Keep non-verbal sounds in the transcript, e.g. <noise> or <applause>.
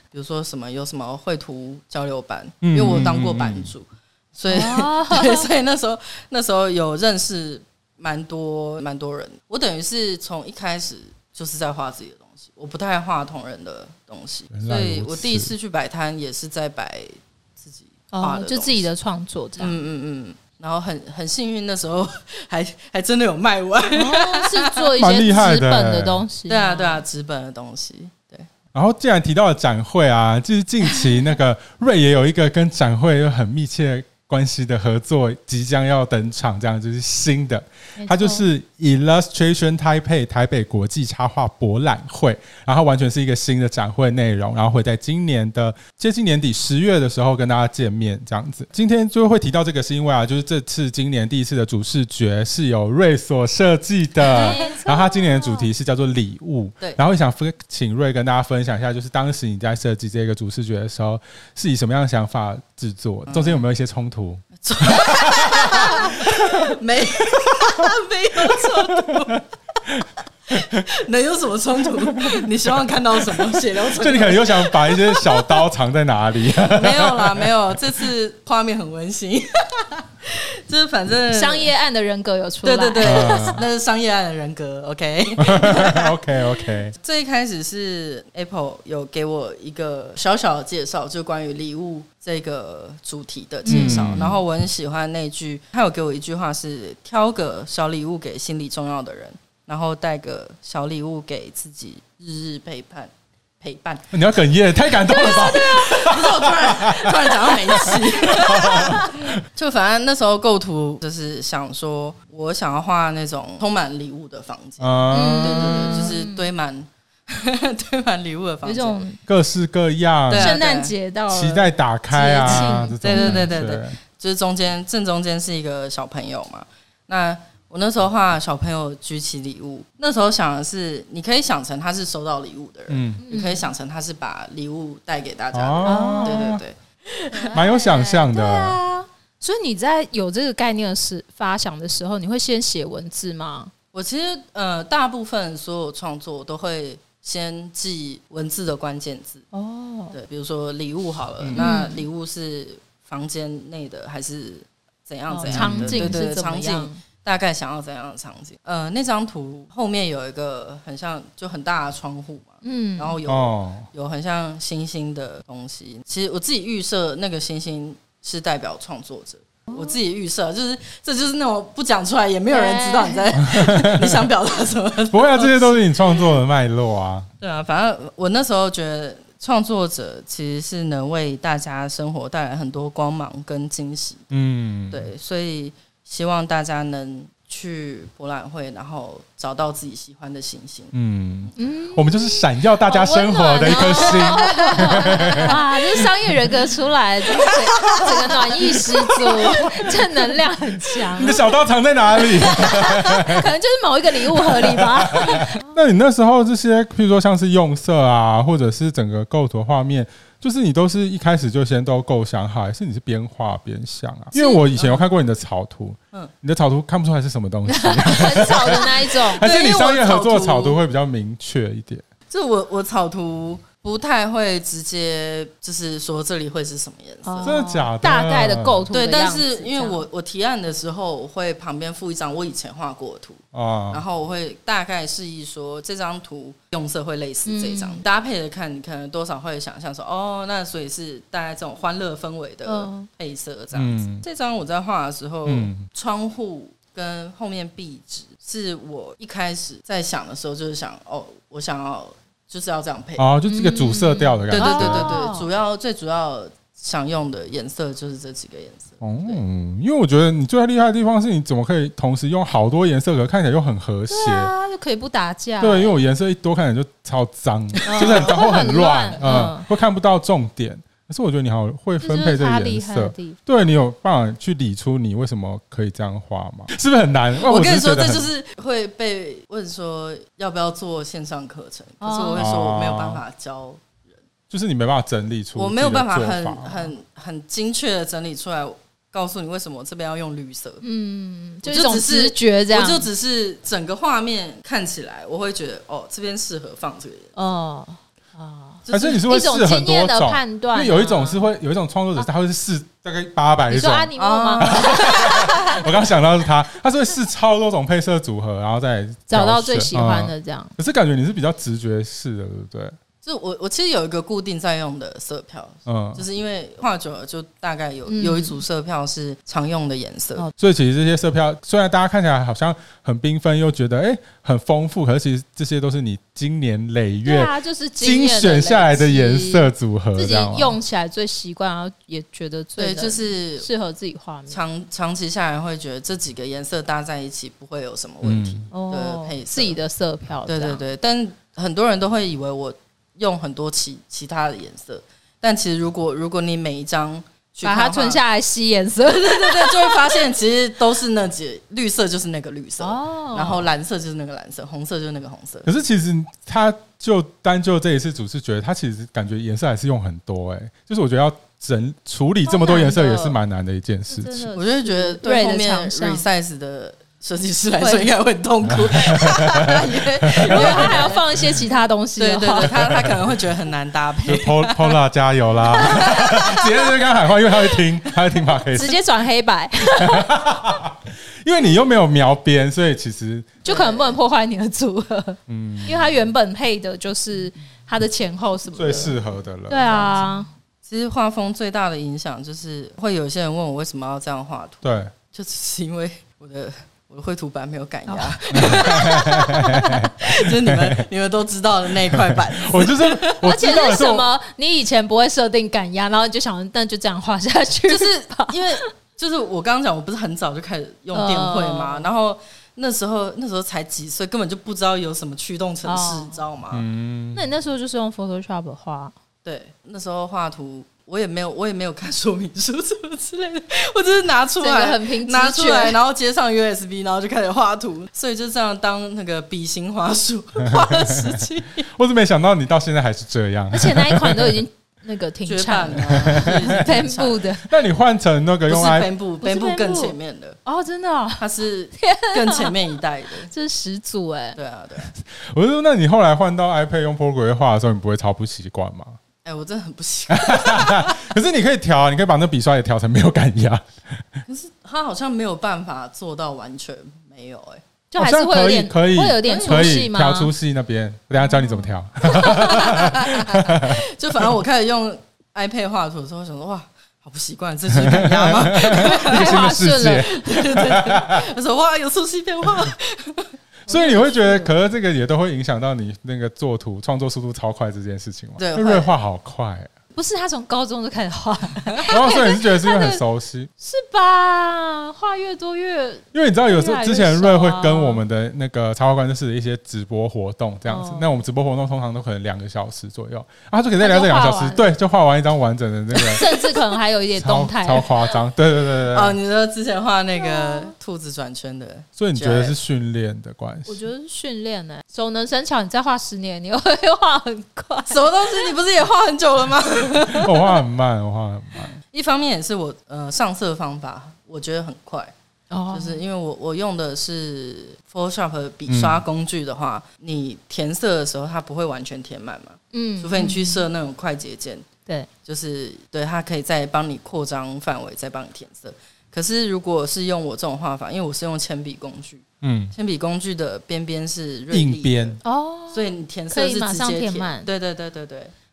比如说什么有什么绘图交流班，嗯因为我当过版主，所以、哦 <laughs> 对，所以那时候那时候有认识蛮多蛮多人，我等于是从一开始就是在画自己的东西，我不太画同人的东西，原来所如以我第一此次去摆摊也是在摆自己画哦的、，就自己，的创作这样，嗯嗯嗯。然后很很幸运，那时候还还真的有卖完，哦是做一蛮些厉害的资本的东西。对啊对，啊，纸本的东西，对，然后既然提到了展会啊，就是近期 <laughs> 那个瑞也有一个跟展会有很密切关系的合作即将要登场，这样就是新的，没错它就是 Illustration Taipei 台北国际插画博览会，然后完全是一个新的展会内容，然后会在今年的接近年底十月的时候跟大家见面，这样子。今天就会提到这个，是因为啊，就是这次今年第一次的主视觉是由瑞所设计的 <laughs> <laughs> 没错，呃然后它今年的主题是叫做礼物，对然后想分请瑞跟大家分享一下，就是当时你在设计这个主视觉的时候，是以什么样的想法制作，中间有没有一些冲突？ <laughs> 没没有冲突，能有什么冲突？你希望看到什么血流成河？就你可能又想把一些小刀藏在哪里？ <laughs> 没有啦，没有，这次画面很温馨， <laughs> 就是反正商，业案的人格有出来。对嗯对对嗯，那是商业案的人格，OK。 OK OK，最一开始是 Apple 有给我一个小小的介绍，就关于礼物这个主题的介绍。嗯然后我很喜欢那句，他有给我一句话是：挑个小礼物给心里重要的人，然后带个小礼物给自己，日日陪伴陪伴。你要哽咽，太感动了吧？啊不是我突然突然讲到没气， <laughs> 就反正那时候构图就是想说，我想要画那种充满礼物的房间。对啊嗯，对对，就是堆满 <laughs> 堆满礼物的有房一间。种各式各样对，啊圣诞节到了，期待打开啊，节庆这种感觉对对对对对，就是中间正中间是一个小朋友嘛。那我那时候画小朋友举起礼物，那时候想的是，你可以想成他是收到礼物的人，嗯，你可以想成他是把礼物带给大家的人。哦，对对对，蛮有想象的对啊，所以你在有这个概念的时发想的时候，你会先写文字吗？我其实呃，大部分所有创作都会先记文字的关键字，哦，对，比如说礼物好嗯了，那礼物是房间内的还是怎样怎样的、哦场景对对是对怎么场景样？大概想要怎样的场景？呃，那张图后面有一个很像就很大的窗户嘛，嗯，然后有、哦，有很像星星的东西。其实我自己预设那个星星是代表创作者。我自己预设就是，这就是那种不讲出来也没有人知道你在 <laughs> 你想表达什么。不会啊，这些都是你创作的脉络啊，对啊，反正我那时候觉得创作者其实是能为大家生活带来很多光芒跟惊喜。嗯，对，所以希望大家能去博览会，然后找到自己喜欢的行星。嗯，嗯，我们就是闪耀大家生活的一颗星。啊哇，这商业人格出来，整个整个暖意十 <laughs> 足，正能量很强你，的小刀藏在哪 <laughs> 里？可能就是某一个礼物合理吧。 <laughs> 那你那时候这些，譬如说像是用色啊，或者是整个构图画面，就是你都是一开始就先都构想好，还是你是边画边想啊？因为我以前有看过你的草图，嗯嗯，你的草图看不出来是什么东 <laughs> 西，很少的那一种。还是你商业合作的因为我草草图图会比较明确一点？就我我草图不太会直接就是说这里会是什么颜色。哦真的假的大概的构图的对，样但子是因为这样我我提案的时候，我会旁边附一张我以前画过的图，然啊，后我会大概示意说这张图用色会类似这张，嗯搭配着看，你可能多少会想象说，哦，那所以是大概这种欢乐氛围的嗯配色这样子。嗯这张我在画的时候，嗯窗户跟后面壁纸是我一开始在想的时候，就是想哦，我想要就是要这样配，哦，就这个主色调的感对觉，嗯对对对哦对，主要最主要想用的颜色就是这几个颜色。哦，因为我觉得你最厉害的地方是你怎么可以同时用好多颜色，可看起来又很和谐。对啊，就可以不打架。对，因为我颜色一多，看起来就超脏，嗯 <laughs> 就是很脏或很乱会，很乱嗯嗯，会看不到重点。可是我觉得你好会这分就配是这他个厉颜害的色，地方。对你有办法去理出你为什么可以这样画吗？是不是很难？哇我跟你说，只觉得这就很是会被问说要不要做线上课程，可是哦我会说我没有办法哦教，就是你没办法整理出，我没有办法很。哦很很精确的整理出来，告诉你为什么这边要用绿色。嗯，就我一就种只是直觉这样。我就只是整个画面看起来，我会觉得哦，这边适合放这个人，哦哦，就还是你是会一试种很经多验的种，判因断啊。啊为有一种是会有一种创作者，他会是试大概八百你说啊阿尼种。哦莫吗？哦我刚想到是他，他是会试超多种配色组合，然后再找到挑最选喜欢。嗯的这样。可是感觉你是比较直觉式的，对不对？就我我其实有一个固定在用的色票，嗯就，是因为画久了就大概有嗯有一组色票是常用的颜色哦，所以其实这些色票虽然大家看起来好像很缤纷，又觉得哎、诶很丰富，可是其实这些都是你经年累对月啊，就是经精验的选下来的累积颜色，组合，自这己样吗啊用起来最习惯，然后也觉得最对，就能是适合自己画面。长长期下来会觉得这几个颜色搭在一起不会有什么问题。嗯，哦的配，色自己的色票，对对，对，但很多人都会以为我用很多其其他的颜色，但其实如果如果你每一张去把看哦它的话存，下来吸颜色。对对对，就会发现其实都是那几绿色就是那个绿色，哦然后蓝色就是那个蓝色，红色就是那个红色。可是其实他就单就这一次主视觉，他其实感觉颜色还是用很多、诶，哎，就是我觉得要整处理这么多颜色也是蛮难的一件事哎真情。的，我就会觉得瑞对的后面厂商 resize 的设计师来说应该会很痛苦，因为如果他还要放一些其他东西对的对话，对，他他可能会觉得很难搭就配。 Pol Pola 加油 <laughs> 啦！直接就跟他喊话，因为他会听，他会听 p o d 直接转黑白，因为你又没有描边，所以其实就可能不能破坏你的组合。嗯，因为他原本配的就是它的前后什么最的。适合的了。对啊，其实画风最大的影响就是会有些人问我为什么要这样画图。 <laughs> 对，就只是因为我的 <laughs> 我的绘图板没有赶压， <laughs> 就是你们你们都知道的那一块板。我就是我而且知道是的时候什么？你以前不会设定赶压，然后你就想，那就这样画下去，嗯就是因为就是我刚刚讲，我不是很早就开始用电绘嘛，然后那时候那时候才几岁，根本就不知道有什么驱动程式，哦你知道吗？嗯，那你那时候就是用 Photoshop 画，对，那时候画图。我也没有，我也没有看说明书什么之类的，我只是拿出整个来很凭直觉拿出来，然后接上 USB，然后就开始画图，所以就这样当那个笔形滑鼠 <laughs> 画了十七年。我怎么没想到你到现在还是这样 <laughs> 而？ <laughs> 且那一款都已经那个停绝产版啊了， <laughs> 了，分布的那你换成那个不是用 i 分布，不是分布 Bamboo 更前面的，哦，真的哦、它是更前面一代的。这是始祖哎、对啊，对啊，我就说，那你后来换到 iPad 用 Procreate 画的时候，你不会超不习惯吗？哎，我真的很不喜欢。可是你可以调、啊，你可以把那笔刷也调成没有感啊压，可是它好像没有办法做到完全没有，哎， <laughs> 就还是会有点好像可以可以会有点出可戏以吗？嗯调出戏那边。我等一下教你怎么调。就反正我开始用 iPad 画图的时候，我想说哇。好不习惯，这就是感压吗？太新 <laughs> 的滑世顺了界，他说哇，有出戏变化，所以你会觉得，嗯可是这个也都会影响到你那个作图创作速度超快这件事情嘛？对因会为瑞画好快，不是他从高中就开始画，然后所以你是觉得是因为很熟悉，是吧？画越多越因为你知道有时越来越候之前瑞会熟啊跟我们的那个插画官就是一些直播活动这样子哦，那我们直播活动通常都可能两个小时左右，啊，他就可以再聊这两个小他时，就画完对，就画完一张完整的那 <laughs> 个，甚至可能还有一点超动态，超夸张，对对 <laughs> 对对啊哦，对，你说之前画那对个啊兔子转圈的，所以你觉得是训练的关我系？觉得是训练呢，熟能生巧。你再画十年，你会 <laughs> 画很快。什么东西？你不是也画很久了吗？ <laughs> 我画很慢，我画很慢，一方面也是我呃上色方法，我觉得很快，哦就是因为我我用的是 Photoshop 的笔刷工具的话，你填色的时候它不会完全填满嘛，嗯除非你去嗯设那种快捷键，对就是对它可以再帮你扩张范围，再帮你填色。可是如果是用我这种画法，因为我是用铅笔工具，嗯，铅笔工具的边边是锐利的硬边，哦。所以你填色可以是马直上接填满对对对对对，